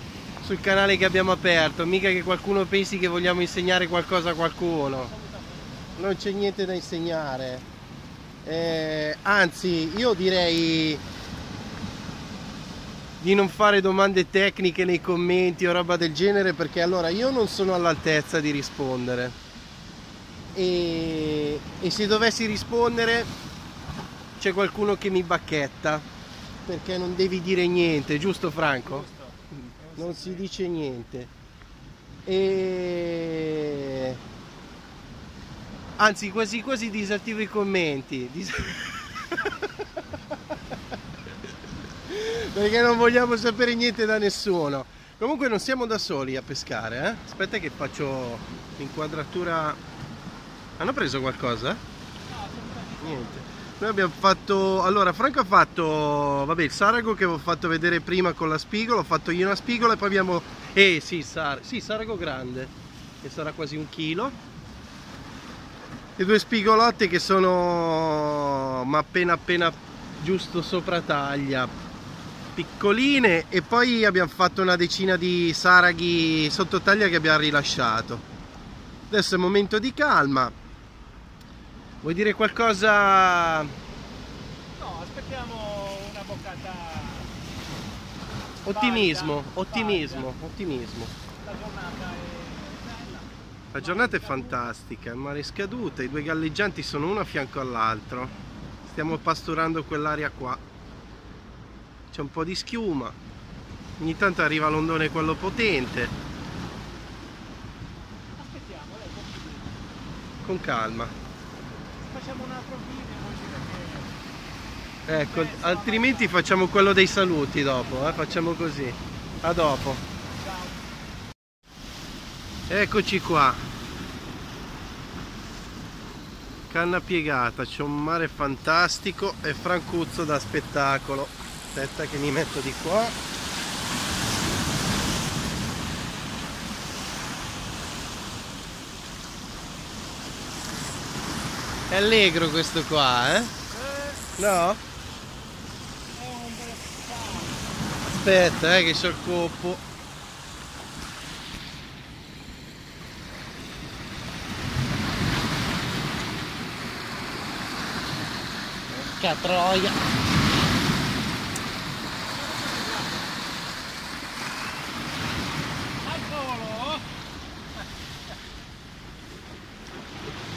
sul canale che abbiamo aperto, mica che qualcuno pensi che vogliamo insegnare qualcosa a qualcuno. Non c'è niente da insegnare. Eh, anzi, io direi di non fare domande tecniche nei commenti o roba del genere perché allora io non sono all'altezza di rispondere e, e se dovessi rispondere c'è qualcuno che mi bacchetta perché non devi dire niente, giusto Franco? Giusto. Non si dice niente. E... Anzi, quasi quasi disattivo i commenti. Dis... perché non vogliamo sapere niente da nessuno. Comunque non siamo da soli a pescare, eh? Aspetta che faccio l'inquadratura hanno preso qualcosa? Niente. Noi abbiamo fatto... Allora, Franco ha fatto... Vabbè, il sarago che avevo fatto vedere prima con la spigola. Ho fatto io una spigola e poi abbiamo... Eh, sì, sar... sì sarago grande. Che sarà quasi un chilo. Le due spigolotte che sono... Ma appena appena giusto sopra taglia. Piccoline. E poi abbiamo fatto una decina di saraghi sotto taglia che abbiamo rilasciato. Adesso è momento di calma Vuoi dire qualcosa? No, aspettiamo una boccata. Ottimismo, valida, ottimismo, valida. ottimismo. La giornata è bella. La giornata è fantastica, il mare è scaduto, i due galleggianti sono uno a fianco all'altro. Stiamo pasturando quell'area qua. C'è un po' di schiuma. Ogni tanto arriva l'ondone quello potente. Aspettiamo, lei Con calma facciamo un altro video che... Ecco, eh, altrimenti facciamo quello dei saluti dopo, eh? facciamo così. A dopo. Ciao. Eccoci qua. Canna piegata, c'è un mare fantastico e Francuzzo da spettacolo aspetta che mi metto di qua è allegro questo qua eh? no? aspetta eh, che c'ho il coppo troia